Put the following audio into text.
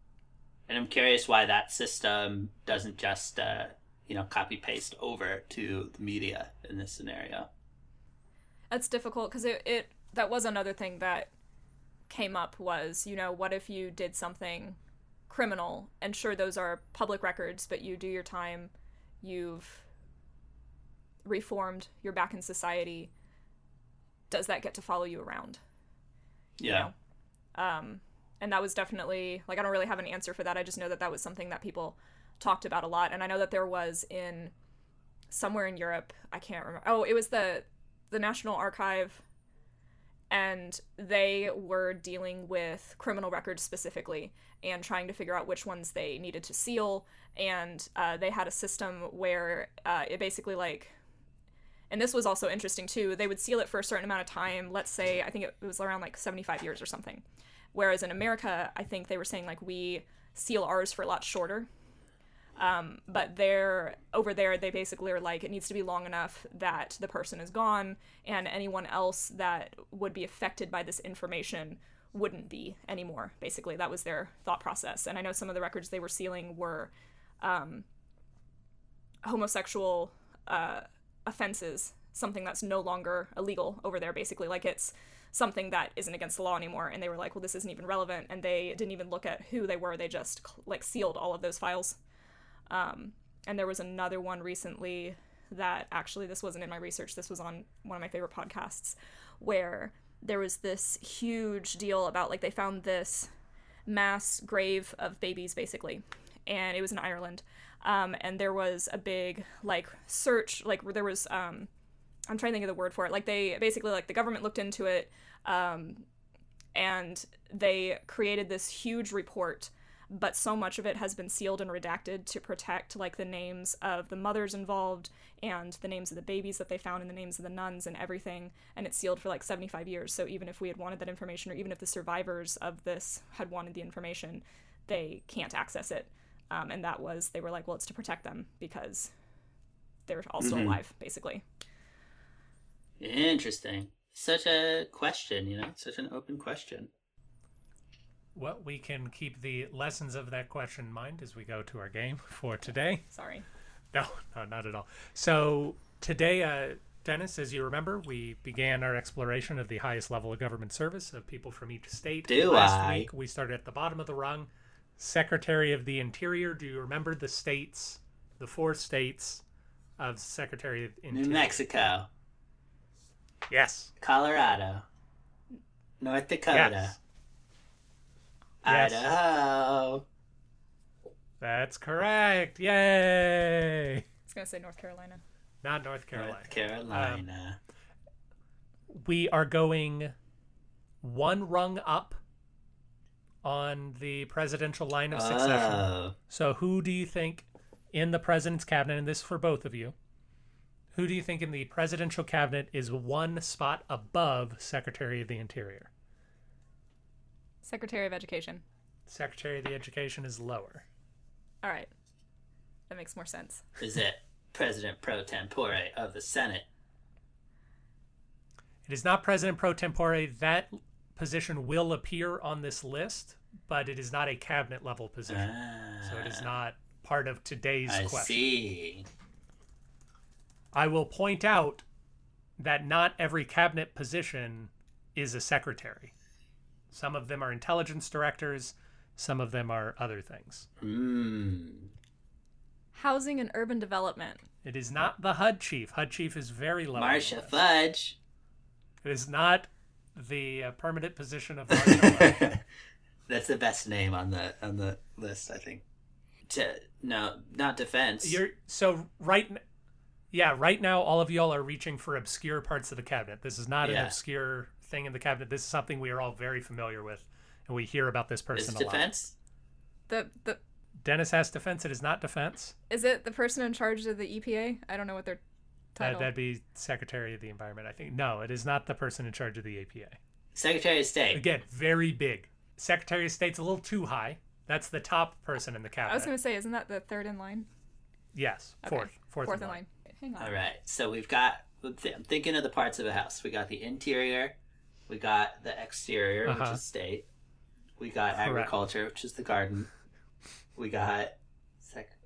and I'm curious why that system doesn't just uh, you know copy paste over to the media in this scenario. That's difficult because it, it that was another thing that came up was you know what if you did something criminal and sure those are public records but you do your time you've reformed you're back in society does that get to follow you around Yeah. you know? um and that was definitely like i don't really have an answer for that. I just know that that was something that people talked about a lot. And i know that there was in somewhere in europe i can't remember. Oh it was the the national archive. And they were dealing with criminal records specifically and trying to figure out which ones they needed to seal. And uh, they had a system where uh, it basically like and this was also interesting too. They would seal it for a certain amount of time. Let's say i think it was around like 75 years or something. Whereas in america i think they were saying like we seal ours for a lot shorter. Um, but they're over there they basically are like it needs to be long enough that the person is gone and anyone else that would be affected by this information wouldn't be anymore basically. That was their thought process. And i know some of the records they were sealing were um, homosexual uh, offenses something that's no longer illegal over there basically. Like it's something that isn't against the law anymore and they were like well this isn't even relevant and they didn't even look at who they were. They just like sealed all of those files. Um, and there was another one recently that actually this wasn't in my research this was on one of my favorite podcasts where there was this huge deal about like they found this mass grave of babies basically and it was in ireland. Um, and there was a big like search like there was um, i'm trying to think of the word for it. Like they basically like the government looked into it um, and they created this huge report but so much of it has been sealed and redacted to protect like the names of the mothers involved and the names of the babies that they found and the names of the nuns and everything and it's sealed for like 75 years. So even if we had wanted that information or even if the survivors of this had wanted the information they can't access it um, and that was they were like well it's to protect them because they're all still Mhm. alive basically Interesting. Such a question, you know, such an open question. Well, we can keep the lessons of that question in mind as we go to our game for today. sorry No, no, not at all. So today, uh, Dennis, as you remember, we began our exploration of the highest level of government service of people from each state. Do Last I? week, we started at the bottom of the rung. Secretary of the Interior. Do you remember the states, the four states of Secretary of Interior? New Mexico, Yes. Colorado, North Dakota, Yes. Yes. Idaho. That's correct. Yay! i was going to say north carolina Not North Carolina. North um, Carolina. we are going one rung up on the presidential line of succession. Oh, So, who do you think in the president's cabinet, and this is for both of you, who do you think in the presidential cabinet is one spot above Secretary of the Interior? secretary of education Secretary of the Education is lower. all right that makes more sense is it President pro tempore of the Senate? It is not President pro tempore. That position will appear on this list, but it is not a cabinet level position. Ah, So, it is not part of today's I question. see. I will point out that not every cabinet position is a secretary. Some of them are intelligence directors, some of them are other things. Hmm. Housing and urban development. It is not the HUD chief. HUD chief is very low. Marcia. Fudge. It is not the uh, permanent position of Marcia That's the best name on the on the list, I think. To, no, not defense. You're so right. Yeah, right now all of y'all are reaching for obscure parts of the cabinet. This is not an obscure thing in the cabinet. This is something we are all very familiar with, and we hear about this Is person it a lot. defense? The the Dennis has defense. It is not defense. is it the person in charge of the EPA? I don't know what their That, title. that'd be Secretary of the Environment. I think. No, it is not the person in charge of the APA. Secretary of State. Again, very big. Secretary of State's a little too high. That's the top person in the cabinet. I was gonna say, isn't that the third in line? Yes, Okay. fourth, fourth, Fourth in in line. line. Hang on. All right. So we've got. I'm thinking of the parts of a house. We got the interior. We got the exterior, which Uh-huh. is state. We got Correct. agriculture, which is the garden. We got.